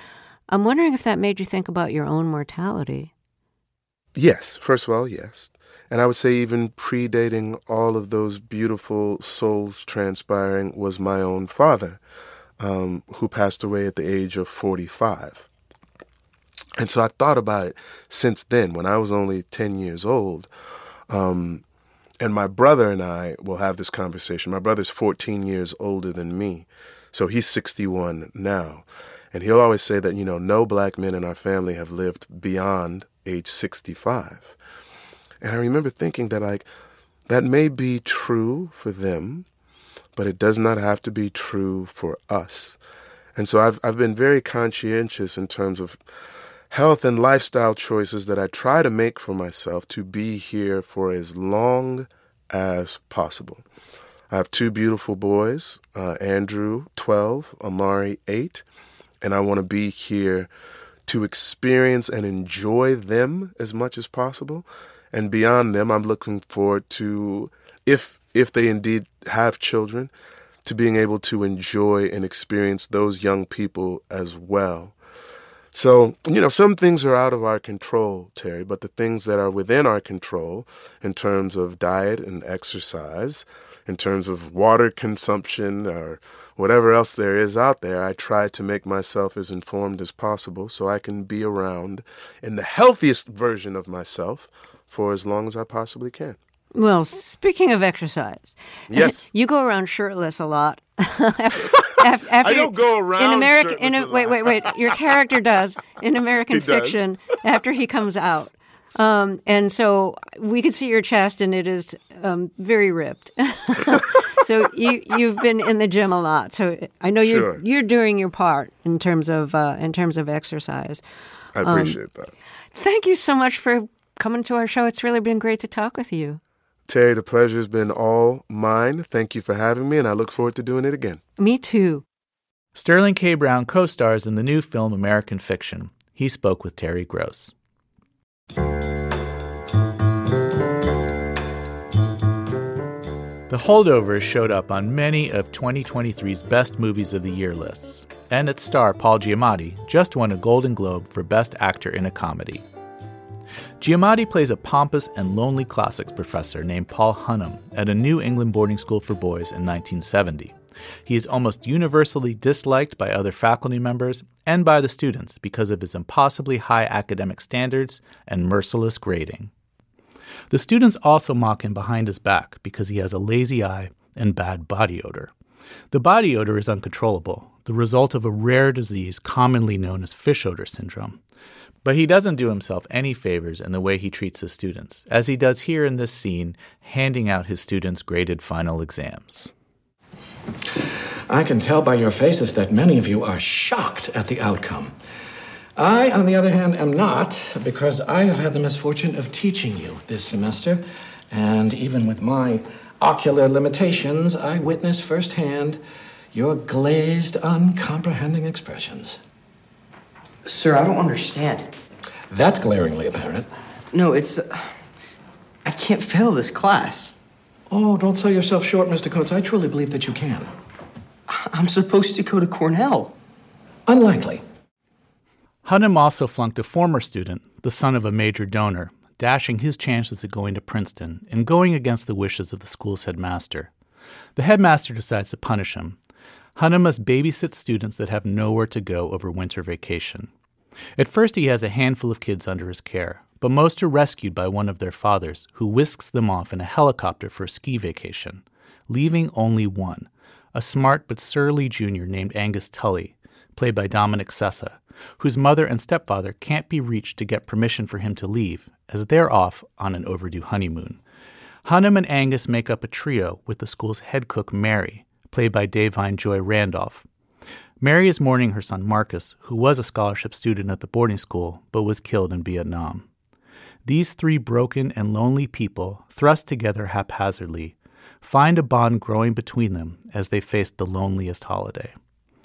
I'm wondering if that made you think about your own mortality. Yes, first of all, yes. And I would say, even predating all of those beautiful souls transpiring, was my own father, um, who passed away at the age of 45. And so I thought about it since then, when I was only 10 years old. Um, and my brother and I will have this conversation. My brother's 14 years older than me, so he's 61 now. And he'll always say that, you know, no black men in our family have lived beyond age 65. And I remember thinking that, like, that may be true for them, but it does not have to be true for us. And so I've, I've been very conscientious in terms of health and lifestyle choices that I try to make for myself to be here for as long as possible. I have two beautiful boys, uh, Andrew, 12, Amari, 8, and I want to be here to experience and enjoy them as much as possible. And beyond them, I'm looking forward to, if if they indeed have children, to being able to enjoy and experience those young people as well. So, you know, some things are out of our control, Terry, but the things that are within our control in terms of diet and exercise, in terms of water consumption or whatever else there is out there, I try to make myself as informed as possible so I can be around in the healthiest version of myself for as long as I possibly can. Well, speaking of exercise, Yes. you go around shirtless a lot. after, after, I don't go in around American. In a, shirtless a wait, wait, wait. Your character does in American He fiction after he comes out, um, and so we can see your chest, and it is um, very ripped. so you you've been in the gym a lot. So I know you're Sure. you're doing your part in terms of uh, in terms of exercise. I Um, appreciate that. Thank you so much for coming to our show. It's really been great to talk with you. Terry, the pleasure has been all mine. Thank you for having me, and I look forward to doing it again. Me too. Sterling K. Brown co stars in the new film American Fiction. He spoke with Terry Gross. The Holdovers showed up on many of 2023's best movies of the year lists, and its star Paul Giamatti just won a Golden Globe for Best Actor in a Comedy. Giamatti plays a pompous and lonely classics professor named Paul Hunham at a New England boarding school for boys in 1970. He is almost universally disliked by other faculty members and by the students because of his impossibly high academic standards and merciless grading. The students also mock him behind his back because he has a lazy eye, and bad body odor. The body odor is uncontrollable, the result of a rare disease commonly known as fish odor syndrome. But he doesn't do himself any favors in the way he treats his students, as he does here in this scene, handing out his students' graded final exams. I can tell by your faces that many of you are shocked at the outcome. I, on the other hand, am not, because I have had the misfortune of teaching you this semester, and even with my ocular limitations, I witness firsthand your glazed, uncomprehending expressions. Sir, I don't understand. That's glaringly apparent. No, it's. Uh, I can't fail this class. Oh, don't sell yourself short, Mr. Coates. I truly believe that you can. I'm supposed to go to Cornell. Unlikely. Hunham also flunked a former student, the son of a major donor, dashing his chances of going to Princeton and going against the wishes of the school's headmaster. The headmaster decides to punish him. Hunham must babysit students that have nowhere to go over winter vacation. At first, he has a handful of kids under his care, but most are rescued by one of their fathers, who whisks them off in a helicopter for a ski vacation, leaving only one, a smart but surly junior named Angus Tully, played by Dominic Sessa, whose mother and stepfather can't be reached to get permission for him to leave, as they're off on an overdue honeymoon. Hunham and Angus make up a trio with the school's head cook, Mary, played by Da'Vine Joy Randolph. Mary is mourning her son Marcus, who was a scholarship student at the boarding school but was killed in Vietnam. These three broken and lonely people, thrust together haphazardly, find a bond growing between them as they face the loneliest holiday.